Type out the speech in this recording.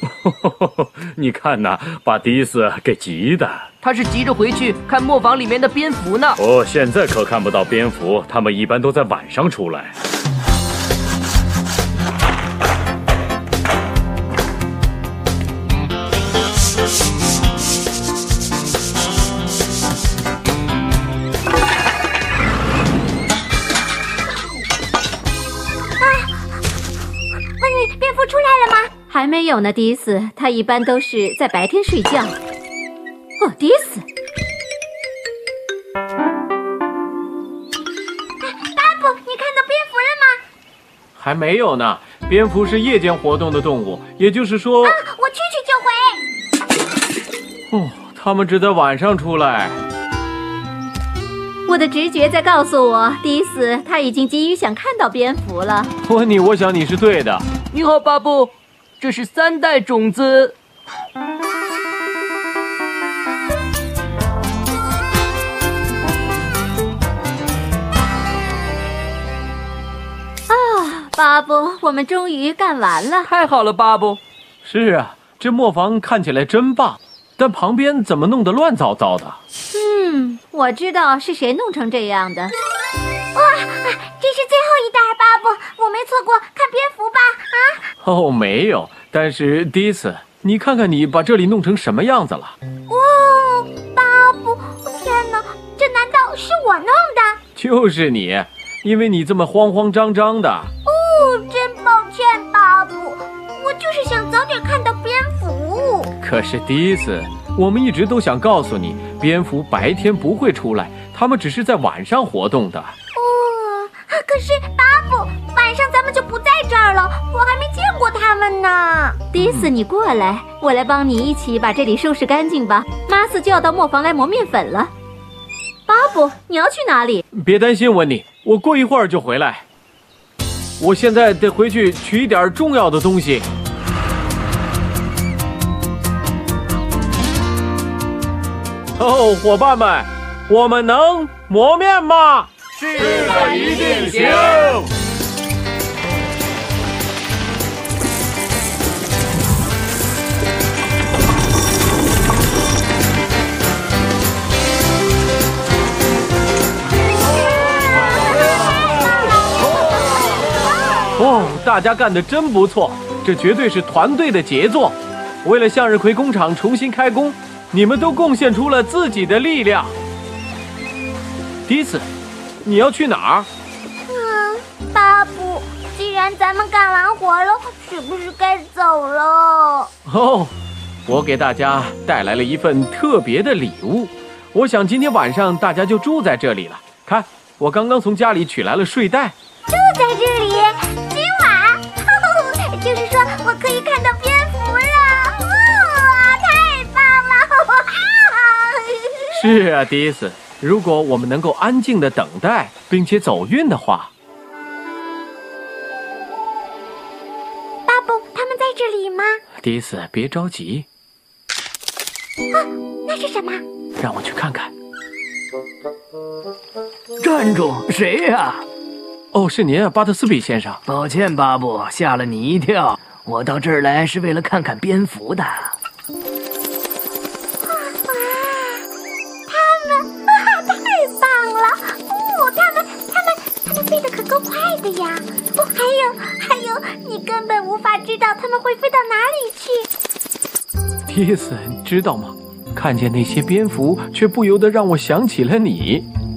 你看呐，把迪斯给急的。他是急着回去看磨坊里面的蝙蝠呢。哦，现在可看不到蝙蝠，它们一般都在晚上出来。没有呢，迪斯，他一般都是在白天睡觉。哦，迪斯，啊巴布，你看到蝙蝠了吗？还没有呢。蝙蝠是夜间活动的动物，也就是说，啊，我去去就回。哦，它们只在晚上出来。我的直觉在告诉我，迪斯他已经急于想看到蝙蝠了。托尼，我想你是对的。你好，巴布，这是三代种子。巴布，哦我们终于干完了。太好了，巴布，是啊，这磨坊看起来真棒，但旁边怎么弄得乱糟糟的？嗯，我知道是谁弄成这样的。这是最后一袋，巴布，我没错过，看蝙蝠吧！啊，哦，没有。但是第一次，你看看你把这里弄成什么样子了？哇，巴布，天哪，这难道是我弄的？就是你，因为你这么慌慌张张的。哦，真抱歉，巴布，我就是想早点看到蝙蝠。可是第一次，我们一直都想告诉你，蝙蝠白天不会出来，它们只是在晚上活动的。哦，可是巴布，晚上咱们就不在这儿了，我还没见过他们呢。迪斯，你过来，我来帮你一起把这里收拾干净吧。马斯就要到磨坊来磨面粉了。巴布，你要去哪里？别担心，温妮，我过一会儿就回来。我现在得回去取一点重要的东西。哦，伙伴们，我们能磨面吗？一定行。哦，大家干得真不错，这绝对是团队的杰作。为了向日葵工厂重新开工，你们都贡献出了自己的力量。迪斯，你要去哪儿？巴布，既然咱们干完活了，是不是该走了？哦，我给大家带来了一份特别的礼物。我想今天晚上大家就住在这里了。看，我刚刚从家里取来了睡袋。在这里，今晚，就是说我可以看到蝙蝠了，哇，太棒了！ 啊，是啊，迪斯，如果我们能够安静的等待并且走运的话，巴布，他们在这里吗？迪斯别着急，那是什么？让我去看看。站住！谁呀、哦哦，是您啊，巴特斯比先生。抱歉，巴布，吓了你一跳。我到这儿来是为了看看蝙蝠的。哇，太棒了！哦，他们，他们，他们飞得可够快的呀！哦，还有，还有，你根本无法知道他们会飞到哪里去。迪斯，你知道吗？看见那些蝙蝠，却不由得让我想起了你。